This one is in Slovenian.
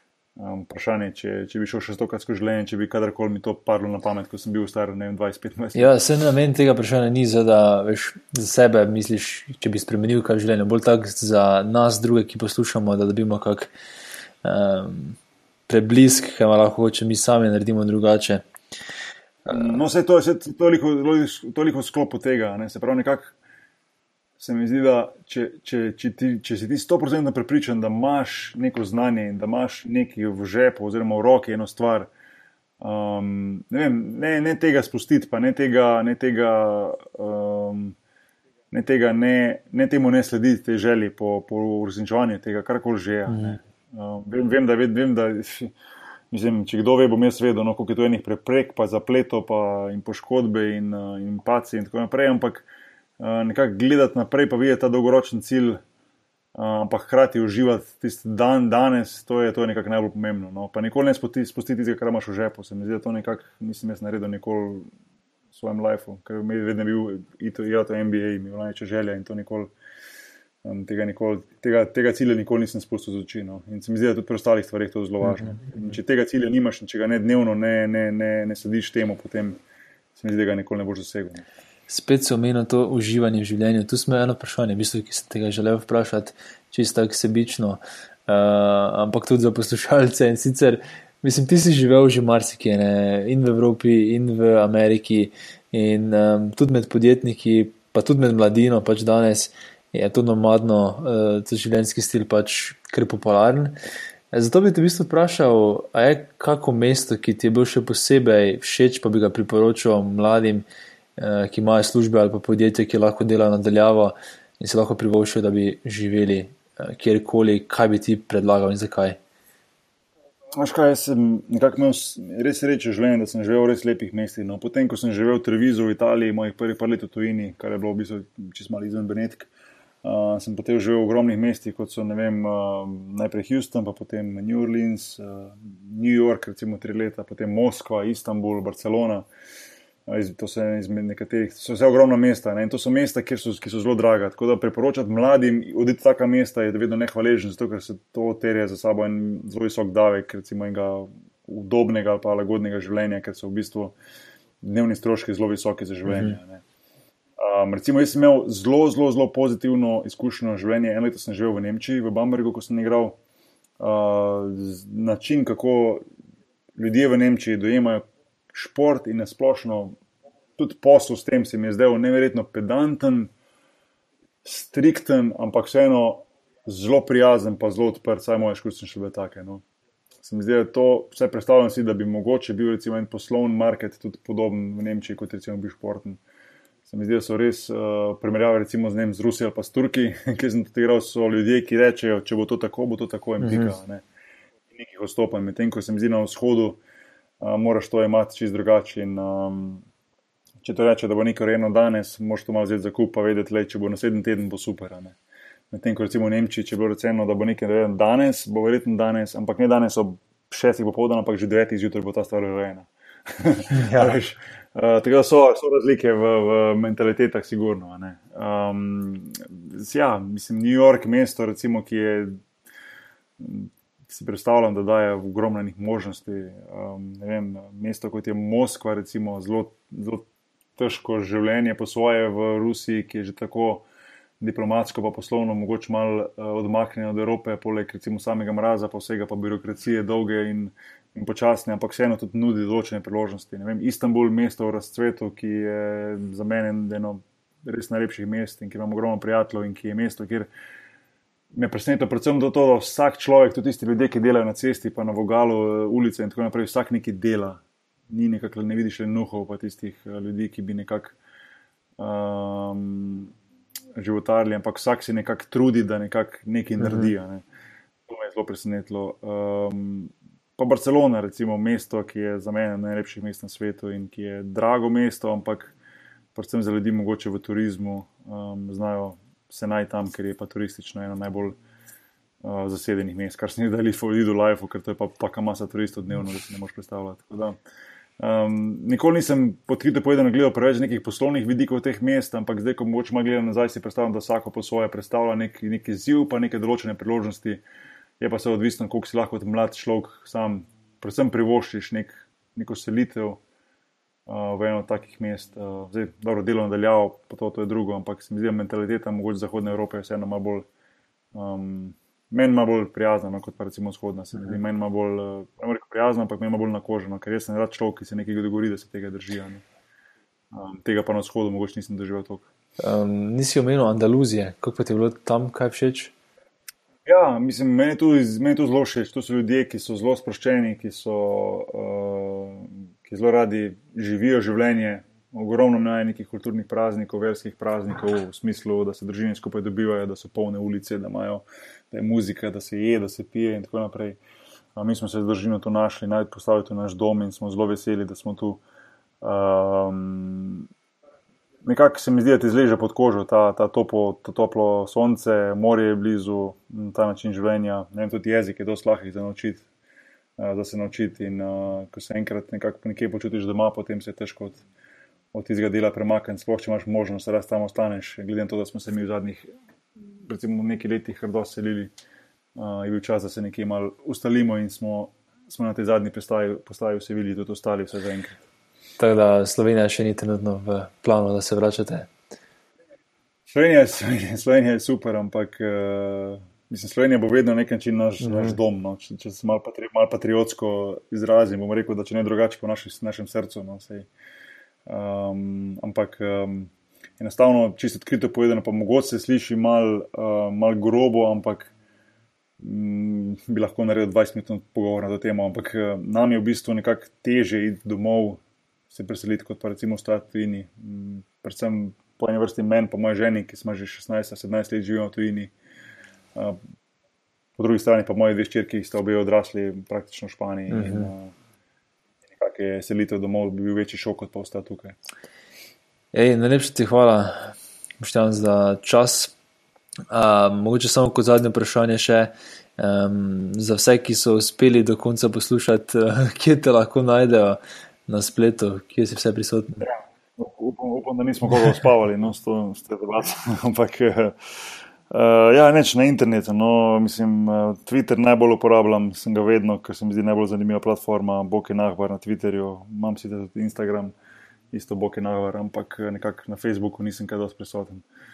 um, vprašanje, če, če bi šel še stokrat skozi življenje, če bi kadarkoli mi to padlo na pamet, ko sem bil star, ne vem, 25 let. Ja, se namen tega vprašanja ni za, da veš za sebe misliš, če bi spremenil kaj življenje, bolj tak za nas druge, ki poslušamo, da dobimo kak. Um, preblisk, ki ga lahko če mi sami naredimo drugače. No, vse to je toliko, toliko sklopu tega. Ne? Se pravi, nekako se mi zdi, da če, če, če, ti, če si ti 100% prepričan, da imaš neko znanje in da imaš nekaj v žepu oziroma v roki eno stvar, um, ne, vem, ne, ne tega spustiti, pa ne tega. Ne tega um, Ne, tega, ne, ne temu ne slediti, te želji po, po uresničevanju tega, kar koli že je. Mm. Uh, vem, vem, da, vem, vem, da mislim, če kdo ve, bom jaz vedel, no, koliko je to enih preprek, pa zapletov, pa in poškodbe in, uh, in paci in tako naprej. Ampak uh, nekako gledati naprej, pa videti ta dolgoročen cilj, uh, pa hkrati uživati tisti dan, danes, to je, to je nekako najbolj pomembno. No. Pa nikoli ne spustiti tistega, kar imaš v žepu. Se mi zdi, da to nekako nisem jaz naredil nikoli v svojem lifeu, ker mi je vedno bil, ja, to MBA, mi je največja želja in to nikoli. Um, tega, nikoli, tega, tega cilja nikoli nisem spustil z oči. No. In se mi zdi, da tudi pri ostalih stvarih to zelo važno. In če tega cilja nimaš, če ga ne dnevno ne, ne, ne, ne slediš temu, potem se mi zdi, da ga nikoli ne boš dosegel. No. Spet se omenja to uživanje v življenju. Tu smo eno vprašanje, v bistvu, ki sem tega želel vprašati, čisto tako sebično, uh, ampak tudi za poslušalce. In sicer, mislim, ti si živel že marsikje, ne? in v Evropi, in v Ameriki, in um, tudi med podjetniki, pa tudi med mladino, pač danes je to nomadno, uh, življenjski stil pač kar popularen. Eh, zato bi te v bistvu vprašal, a je kako mesto, ki ti je bil še posebej všeč, pa bi ga priporočal mladim, uh, ki imajo službe ali pa podjetje, ki lahko delajo nadaljavo in se lahko privoščijo, da bi živeli uh, kjerkoli, kaj bi ti predlagal in zakaj. Veš kaj, jaz sem nekako imel res srečo življenje, da sem živel v res lepih mestih. No, potem, ko sem živel v Trevizu v Italiji, mojih prvih par let v tujini, kar je bilo v bistvu čist malo izven Benetk, uh, Uh, sem potem živel v ogromnih mestih, kot so vem, uh, najprej Houston, pa potem New Orleans, uh, New York, recimo tri leta, potem Moskva, Istanbul, Barcelona. Uh, to so, nekaterih, so vse ogromna mesta ne? in to so mesta, so, ki so zelo draga. Tako da priporočati mladim oditi v taka mesta je vedno nehvaležen, zato ker se to terja za sabo en zelo visok davek, recimo enega udobnega ali pa lagodnega življenja, ker so v bistvu dnevni stroški zelo visoki za življenje. Uh -huh. Um, recimo, jaz sem imel zelo, zelo, zelo pozitivno izkušnjo življenja. Eno leto sem živel v Nemčiji, v Bambergu, ko sem igral. Uh, način, kako ljudje v Nemčiji dojemajo šport in nasplošno tudi posel s tem, se mi je zdel neverjetno pedanten, strikten, ampak vseeno zelo prijazen, pa zelo odprt, saj moje izkušnje še bile take. No. Se mi zdi, da to vse predstavljam si, da bi mogoče bil recimo en poslovni market tudi podoben v Nemčiji, kot recimo bi športen. Se mi zdi, da so res uh, primerjave recimo z, nem, z Rusijo ali pa s Turki, ki sem tudi igral, so ljudje, ki rečejo, če bo to tako, bo to tako in pika. Mm -hmm. Nekih odstopanj, medtem ko se mi zdi na vzhodu, uh, moraš to imati čist drugače. Um, če to reče, da bo nekaj rejeno danes, moš to malo vzeti za kup, pa vedeti, le, če bo naslednji teden, bo super. Medtem ko recimo v Nemčiji, če bo rečeno, da bo nekaj rejeno danes, bo verjetno danes, ampak ne danes ob šestih popoldne, ampak že devetih zjutraj bo ta stvar rejena. ja. Uh, tako da so, so razlike v, v mentalitetah, sigurno. Um, ja, mislim, New York, mesto, recimo, ki je, si predstavljam, da daje ogromno možnosti. Um, vem, mesto kot je Moskva, recimo, zelo, zelo težko življenje po svoje v Rusiji, ki je že tako diplomatsko, pa poslovno, mogoče malo uh, odmaknjeno od Evrope, poleg recimo samega mraza, pa vsega pa birokracije, dolge in in počasni, ampak vseeno tudi nudi določene priložnosti. Vem, Istanbul, mesto v razcvetu, ki je za mene eno res najlepših mest in ki ima ogromno prijateljev in ki je mesto, kjer me preseneča predvsem to, da vsak človek, tudi tisti ljudje, ki delajo na cesti, pa na vogalu ulice in tako naprej, vsak neki dela. Ni nekako, ne vidiš le nuhov, pa tistih eh, ljudi, ki bi nekako um, životarili, ampak vsak se nekako trudi, da nekak nekaj mhm. naredi. Ne. To me je zelo presenetilo. Um, pa Barcelona, recimo mesto, ki je za mene najlepših mest na svetu in ki je drago mesto, ampak predvsem za ljudi mogoče v turizmu, um, znajo se naj tam, ker je pa turistično eno najbolj uh, zasedenih mest, kar se ni da ali for idu life, ker to je pa taka masa turistov dnevno, da si ne moreš predstavljati. Um, nikoli nisem podkrito povedano gledal preveč nekih poslovnih vidikov teh mest, ampak zdaj, ko mogoče malo gledam nazaj, si predstavljam, da vsako po svoje predstavlja nek, neki ziv, pa neke določene priložnosti je pa se odvisno, koliko si lahko kot mlad človek sam, predvsem privoščiš nek, neko selitev uh, v eno takih mest. Uh, zdaj, dobro, delo nadaljavo, pa to, to je drugo, ampak se mi zdi, da mentaliteta mogoče Zahodne Evrope je vseeno malo bolj. Um, Meni je bolj prijazno, no, kot pa recimo vzhodna. Se mi zdi, meni je bolj, uh, ne prijazno, ampak meni je bolj nakoženo, ker jaz sem rad človek, ki se nekaj dogovori, da se tega drži. Um, tega pa na vzhodu mogoče nisem doživel toliko. Um, nisi omenil Andaluzije, kako pa ti je bilo tam, kaj všeč? Ja, mislim, meni je to, to zelo všeč. To so ljudje, ki so zelo sproščeni, ki, so, uh, ki zelo radi živijo življenje. Ogromno je nekih kulturnih praznikov, verskih praznikov, v smislu, da se družine skupaj dobivajo, da so polne ulice, da, imajo, da je muzika, da se je, da se pije in tako naprej. Uh, mi smo se z družino tu našli, naj postavili naš dom in smo zelo veseli, da smo tu. Um, nekako se mi zdi, da ti zleže pod kožo ta, ta, topo, ta toplo sonce, morje je blizu, ta način življenja. Ne vem, tudi jezik je dosti lahek za naučiti. Da se naučiti, in uh, ko se enkrat nekje počutiš doma, potem se je težko od, od tistega dela premakniti. Sploh, če imaš možnost, da tam ostaneš. Glede na to, da smo se mi v zadnjih, recimo, nekaj letih hrdo selili, uh, je bil čas, da se nekje malo ustalimo in smo, smo na tej zadnji postaji vse videli, tudi ostali, vse za enkrat. Tako da Slovenija še ni trenutno v planu, da se vračate. Slovenija, Slovenija, Slovenija je super, ampak uh, mislim, Slovenija bo vedno na nek način naš, mm -hmm. naš dom. No. Če, če se malo patri, mal patriotsko izrazim, bom rekel, da če ne drugače po naši, našem srcu. No, um, ampak um, enostavno, čisto odkrito povedano, pa mogoče se sliši malo uh, mal grobo, ampak. Mm, bi lahko naredil 20 minut pogovora na to temo, ampak nam je v bistvu nekako teže iti domov se preseliti, kot pa recimo v tujini. Mm, predvsem po eni vrsti meni, pa moja žena, ki smo že 16-17 let živeli v tujini. Po drugi strani pa moji dve ščirki, ki sta obe odrasli praktično v Španiji. Uh -huh. in, mhm. Nekako je selitev domov, bi bil večji šok, kot pa ostati tukaj. Najlepša ti hvala, Boštjan, za čas. Uh, mogoče samo kot zadnje vprašanje še. Um, za vse, ki so uspeli do konca poslušati, uh, kje te lahko najdejo, na spletu, kje si vse prisoten. Ja, upam, upam, da nismo koga uspavali, no, s to debato. Ampak, uh, ja, neč na internetu. No, mislim, uh, Twitter najbolj uporabljam, sem ga vedno, ker se mi zdi najbolj zanimiva platforma. Bok je nahvar na Twitterju, imam si tudi Instagram, isto Bok je nahvar, ampak nekako na Facebooku nisem kaj dosti prisoten.